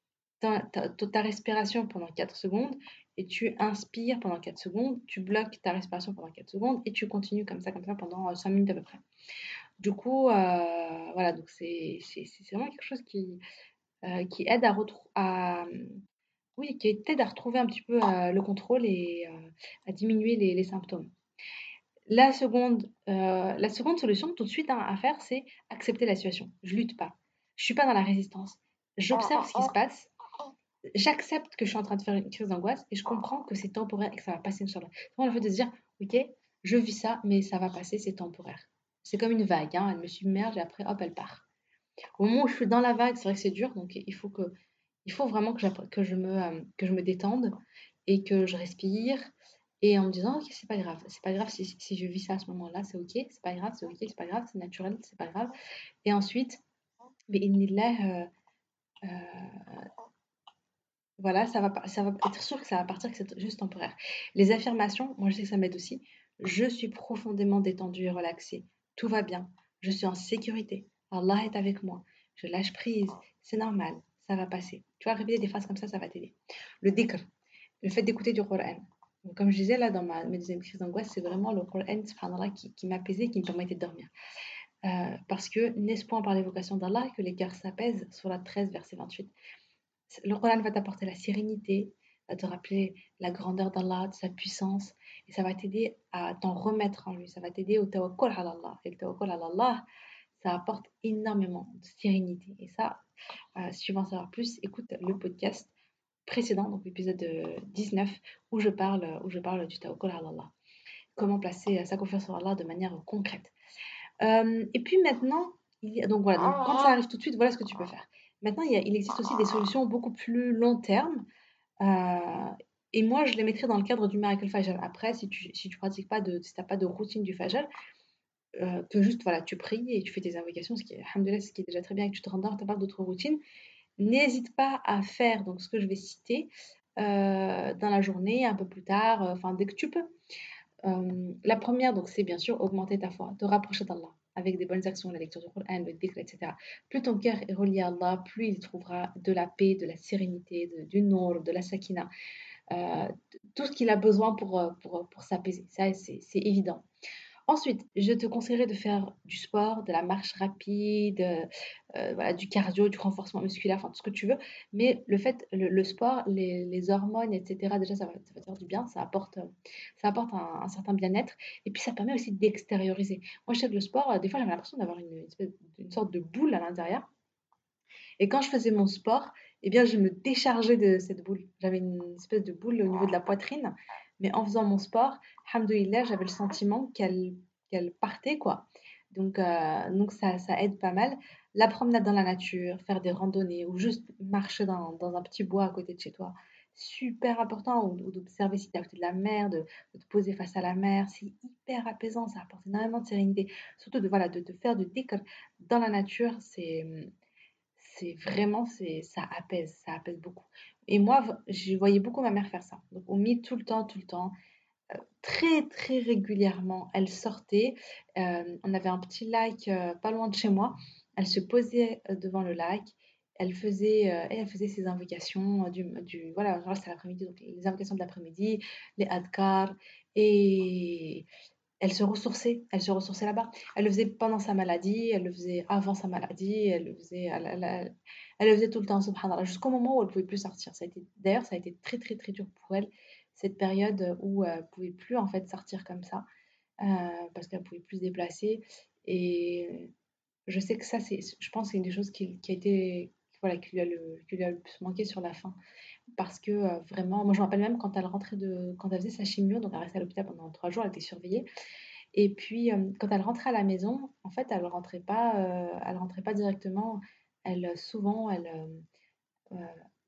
ta, respiration pendant 4 secondes et tu inspires pendant 4 secondes, tu bloques ta respiration pendant 4 secondes et tu continues comme ça, comme ça pendant 5 minutes à peu près. Du coup, euh, voilà, donc c'est vraiment quelque chose qui, euh, aide à, à, retrouver un petit peu euh, le contrôle et à diminuer les, symptômes. La seconde, la seconde solution tout de suite hein, à faire, c'est accepter la situation. Je lutte pas. Je suis pas dans la résistance. J'observe ce qui se passe j'accepte que je suis en train de faire une crise d'angoisse et je comprends que c'est temporaire et que ça va passer, Inch'Allah. C'est le fait de se dire, ok, je vis ça, mais ça va passer, c'est temporaire. C'est comme une vague, hein, elle me submerge et après, hop, elle part. Au moment où je suis dans la vague, c'est vrai que c'est dur, donc il faut, que, il faut vraiment que, que, je me, euh, que je me détende et que je respire et en me disant, ok, c'est pas grave, c'est pas grave si, je vis ça à ce moment-là, c'est ok, c'est pas grave, c'est ok, c'est pas grave, c'est naturel, c'est pas grave. Et ensuite, mais euh, euh, voilà, ça va, ça va être sûr que ça va partir, que c'est juste temporaire. Les affirmations, moi je sais que ça m'aide aussi. Je suis profondément détendue et relaxée. Tout va bien. Je suis en sécurité. Allah est avec moi. Je lâche prise. C'est normal. Ça va passer. Tu vas répéter des phrases comme ça, ça va t'aider. Le dhikr, le fait d'écouter du Coran. Comme je disais là dans ma, mes deuxième crise d'angoisse, c'est vraiment le Coran qui, qui m'apaisait, qui me permettait de dormir. Euh, parce que n'est-ce point par l'évocation d'Allah que les cœurs s'apaisent Sur la 13, verset 28 le Coran va t'apporter la sérénité, va te rappeler la grandeur d'Allah, de sa puissance, et ça va t'aider à t'en remettre en lui, ça va t'aider au tawakkul à Allah. Et le tawakkul à Allah, ça apporte énormément de sérénité. Et ça, euh, si tu veux en savoir plus, écoute le podcast précédent, donc l'épisode 19, où je parle, où je parle du tawakkul à Allah. Comment placer sa confiance en Allah de manière concrète. Euh, et puis maintenant, donc voilà, quand ça arrive tout de suite, voilà ce que tu peux faire. Maintenant, il, existe aussi des solutions beaucoup plus long terme. Euh, et moi, je les mettrais dans le cadre du Miracle Fajr. Après, si tu si tu pratiques pas de, si pas de routine du euh, que juste voilà, tu pries et tu fais tes invocations, ce qui est, ce qui est déjà très bien, et que tu te rendors, tu n'as pas d'autres routines, n'hésite pas à faire donc ce que je vais citer euh, dans la journée, un peu plus tard, enfin dès que tu peux. la première, donc, c'est bien sûr augmenter ta foi, te rapprocher d'Allah avec des bonnes actions, la lecture du Coran, le dhikr, etc. Plus ton cœur est relié à Allah, plus il trouvera de la paix, de la sérénité, du nour, de la sakina, euh, tout ce qu'il a besoin pour, euh, pour, pour s'apaiser. Ça, c'est évident. Ensuite, je te conseillerais de faire du sport, de la marche rapide, euh, voilà, du cardio, du renforcement musculaire, enfin tout ce que tu veux. Mais le fait, le, sport, les, hormones, etc., déjà, ça va, va, faire du bien, ça apporte, ça apporte un, certain bien-être. Et puis, ça permet aussi d'extérioriser. Moi, je sais que le sport, euh, des fois, j'avais l'impression d'avoir une, une, sorte de boule à l'intérieur. Et quand je faisais mon sport, eh bien, je me déchargeais de cette boule. J'avais une espèce de boule au niveau de la poitrine. Mais en faisant mon sport, alhamdoulilah, j'avais le sentiment qu'elle partait, quoi. Donc, euh, donc ça, ça, aide pas mal. La promenade dans la nature, faire des randonnées ou juste marcher dans, dans un petit bois à côté de chez toi, super important. Ou, d'observer si tu es à côté de la mer, de, te poser face à la mer, c'est hyper apaisant, ça apporte énormément de sérénité. Surtout de, voilà, de, te faire du décolle dans la nature, c'est c'est vraiment, ça apaise, ça apaise beaucoup. Et moi, je voyais beaucoup ma mère faire ça. Donc, on mit tout le temps, tout le temps. Euh, très, très régulièrement, elle sortait. Euh, on avait un petit lac euh, pas loin de chez moi. Elle se posait devant le lac. Elle faisait, elle faisait ses invocations du, du voilà, c'était l'après-midi, donc les invocations de l'après-midi, les adkar. Et elle se ressourçait, elle se ressourçait là-bas. Elle le faisait pendant sa maladie, elle le faisait avant sa maladie, elle le faisait, elle, le faisait tout le temps, subhanallah, jusqu'au moment où elle ne pouvait plus sortir. Ça d'ailleurs, ça a été très très très dur pour elle, cette période où elle ne pouvait plus en fait sortir comme ça, euh, parce qu'elle ne pouvait plus se déplacer. Et je sais que ça, c'est, je pense, c'est une des choses qui, a été, voilà, qui lui a, le, qui lui a le plus manqué sur la fin parce que euh, vraiment, moi je me rappelle même quand elle rentrait de, quand elle faisait sa chimio, donc elle restait à l'hôpital pendant trois jours, elle était surveillée. Et puis euh, quand elle rentrait à la maison, en fait, elle rentrait pas, euh, elle rentrait pas directement. Elle souvent, elle